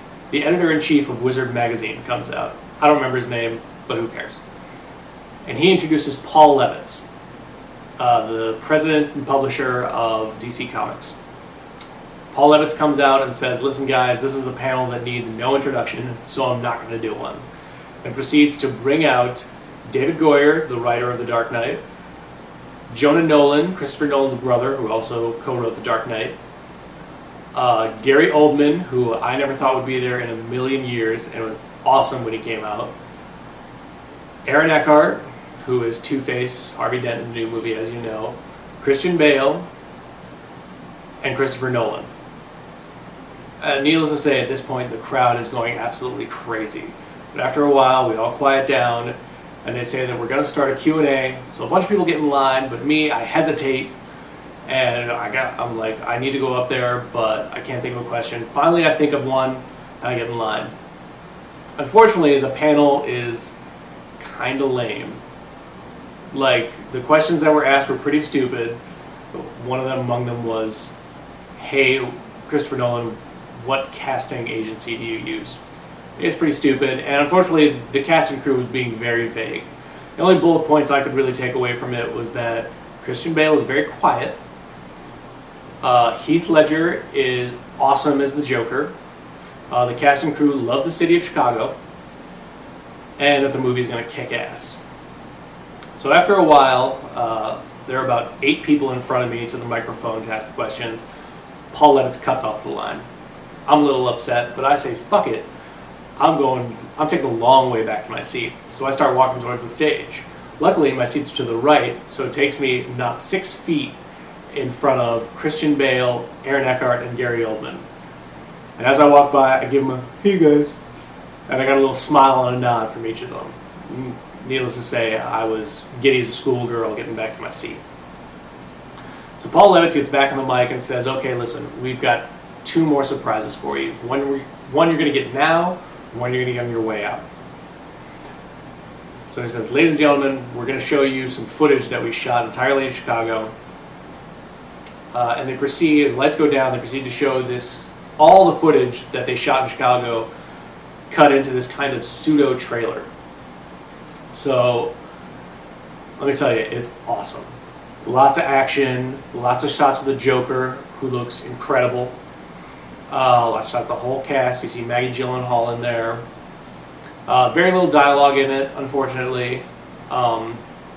The editor in chief of Wizard magazine comes out. I don't remember his name, but who cares? And he introduces Paul Levitz, uh, the president and publisher of DC Comics. Paul Levitz comes out and says, Listen, guys, this is the panel that needs no introduction, so I'm not going to do one. And proceeds to bring out David Goyer, the writer of The Dark Knight, Jonah Nolan, Christopher Nolan's brother, who also co wrote The Dark Knight, uh, Gary Oldman, who I never thought would be there in a million years, and it was awesome when he came out, Aaron Eckhart, who is Two Face, Harvey Dent in the new movie, as you know, Christian Bale, and Christopher Nolan. Uh, needless to say, at this point, the crowd is going absolutely crazy. But after a while, we all quiet down, and they say that we're going to start a Q&A. So a bunch of people get in line, but me, I hesitate, and I got, I'm like, I need to go up there, but I can't think of a question. Finally, I think of one, and I get in line. Unfortunately, the panel is kind of lame. Like, the questions that were asked were pretty stupid. One of them among them was, "Hey, Christopher Nolan, what casting agency do you use?" It's pretty stupid, and unfortunately, the cast and crew was being very vague. The only bullet points I could really take away from it was that Christian Bale is very quiet. Uh, Heath Ledger is awesome as the Joker. Uh, the cast and crew love the city of Chicago, and that the movie's going to kick ass. So after a while, uh, there are about eight people in front of me to the microphone to ask the questions. Paul Levitz cuts off the line. I'm a little upset, but I say, fuck it. I'm going, I'm taking the long way back to my seat. So I start walking towards the stage. Luckily, my seat's to the right, so it takes me not six feet in front of Christian Bale, Aaron Eckhart, and Gary Oldman. And as I walk by, I give them a, hey guys. And I got a little smile and a nod from each of them. N- Needless to say, I was giddy as a schoolgirl getting back to my seat. So Paul Levitt gets back on the mic and says, "Okay, listen, we've got two more surprises for you. One, we, one you're going to get now, one you're going to get on your way out." So he says, "Ladies and gentlemen, we're going to show you some footage that we shot entirely in Chicago." Uh, and they proceed. Lights go down. They proceed to show this all the footage that they shot in Chicago, cut into this kind of pseudo trailer. So let me tell you, it's awesome. Lots of action, lots of shots of the Joker, who looks incredible. Uh, lots of shots of the whole cast. You see Maggie Gyllenhaal in there. Uh, very little dialogue in it, unfortunately. Um,